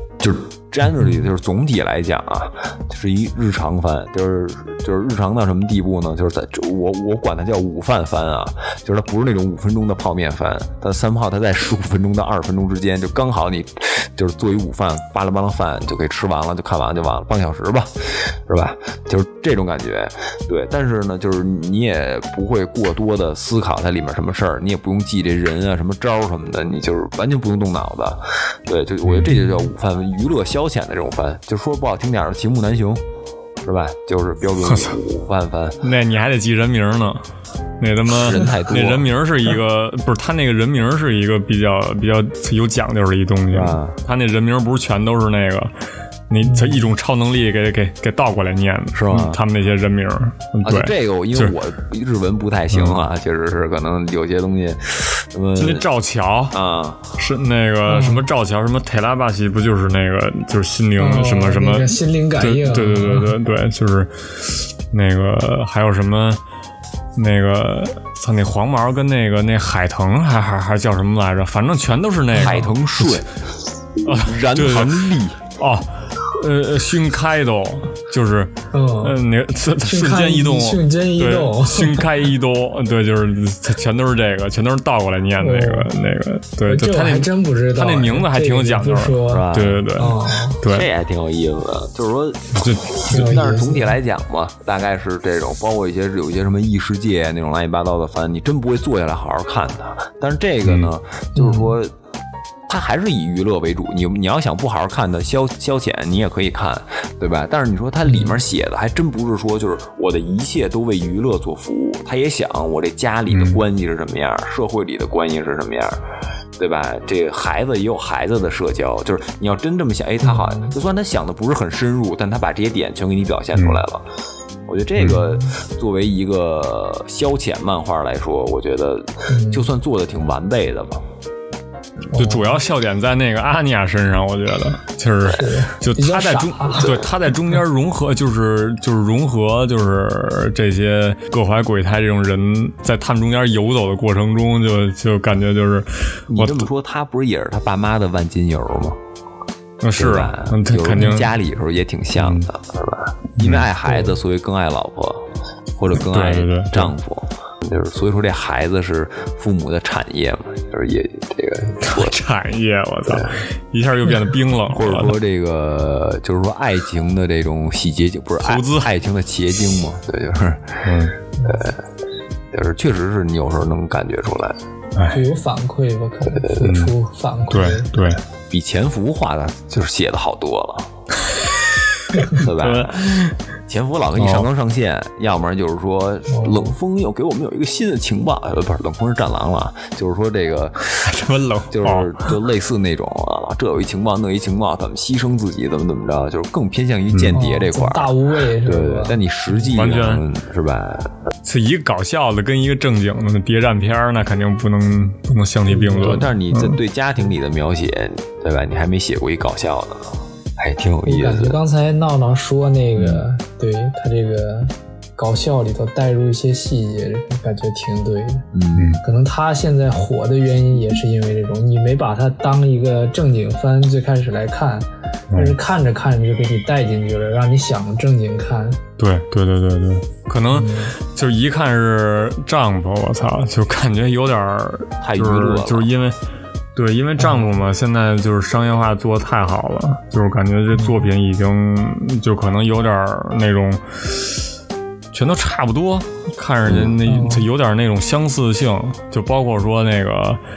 就是 generally 就是总体来讲啊，就是一日常番，就是就是日常到什么地步呢？就是在就我我管它叫午饭番啊，就是它不是那种五分钟的泡面番，它三泡它在十五分钟到二十分钟之间，就刚好你就是做一午饭，巴拉巴拉饭就给吃完了，就看完了就完了，半小时吧， 是吧？就是这种感觉，对。但是呢，就是你也不会过多的思考它里面什么事儿，你也不用记这人啊什么招儿什么的，你就是完全不用动脑子，对，就我觉得这就叫午饭娱乐消遣的这种番，就说不好听点儿，骑木南雄，是吧？就是标准 的午饭番。那你还得记人名呢。那他妈人太多那人名是一 个，不是他那个人名是一个比较比较有讲究的一东西啊。他那人名不是全都是那个，你他一种超能力给给给倒过来念的，是吗他们那些人名，嗯而对，且嗯啊这个我因为我日文不太行啊，确实是可能有些东西，什么就那赵乔啊，是那嗯个什么赵乔，什么铁拉巴西，不就是那个就是心灵哦嗯什么什么那个心灵感对应对对对对对，就是那个还有什么那个操那黄毛跟那个那海腾还还还叫什么来着？反正全都是那个海腾顺， 燃啊对对寒力，哦，呃，熏开斗就是。嗯，嗯，那个 它它瞬瞬开间一移动，瞬间移对动瞬开移动，对，就是它全都是这个，全都是倒过来念的那个哦那个，对，就这它我那还真不知道。他那名字还挺有讲究的这个你不是说吧？对对对哦，这对，也挺有意思的，就是说这挺有意思的但是总体来讲嘛，大概是这种，包括一些有一些什么异世界啊那种乱七八糟的番，你真不会坐下来好好看它。但是这个呢，嗯就是说。它还是以娱乐为主，你你要想不好好看它消消遣，你也可以看，对吧？但是你说它里面写的还真不是说就是我的一切都为娱乐做服务，他也想我这家里的关系是什么样，社会里的关系是什么样，对吧？这个孩子也有孩子的社交，就是你要真这么想，哎，他好像就算他想的不是很深入，但他把这些点全给你表现出来了。我觉得这个作为一个消遣漫画来说，我觉得就算做的挺完备的吧。就主要笑点在那个阿尼亚身上，我觉得就是就他在中比较对他在中间融合，就是就是融合，就是这些各怀鬼胎这种人在他们中间游走的过程中，就就感觉就是你我这么说，他不是也是他爸妈的万金油吗？嗯是啊吧，嗯他就是肯定嗯跟家里时候也挺像的，是吧？因为爱孩子，所以更爱老婆，或者更爱对对对丈夫。就是所以说，这孩子是父母的产业嘛，就是也这 个产业，我操，一下又变得冰冷 或者了。说这个就是说爱情的这种洗洁精，不是爱投资爱情的结晶嘛？对，就是呃嗯，就是确实是你有时候能感觉出来，就有反馈吧，可能付出反馈。对对， 比潜伏画的就是写的好多了，对吧？ 潜伏老给你上纲上线，要不然就是说冷风又给我们有一个新的情报，呃，不是冷风是战狼了啊，就是说这个这么冷就暴是就类似那种啊，这有一情报，那有一情报，怎么牺牲自己，怎么怎么着，就是更偏向于间谍嗯这块哦大儿。无畏是对对，吧对？但你实际完全上是吧？是一个搞笑的跟一个正经的谍战片儿，那肯定不能不能相提并对论。嗯嗯但是你这对家庭里的描写，对吧？你还没写过一搞笑的呢，还挺有意我感思觉的。嗯刚才闹闹说那个，对他这个搞笑里头带入一些细节，感觉挺对的。嗯，可能他现在火的原因也是因为这种，你没把它当一个正经番最开始来看，嗯但是看着看着就给你带进去了，让你想正经看。嗯对对对对对，可能就是一看是丈夫，我操，就感觉有点儿太娱就乐是了就是因为。对，因为丈夫嘛，现在就是商业化做的太好了，就是感觉这作品已经就可能有点儿那种，全都差不多，看上去那它有点那种相似性，就包括说那个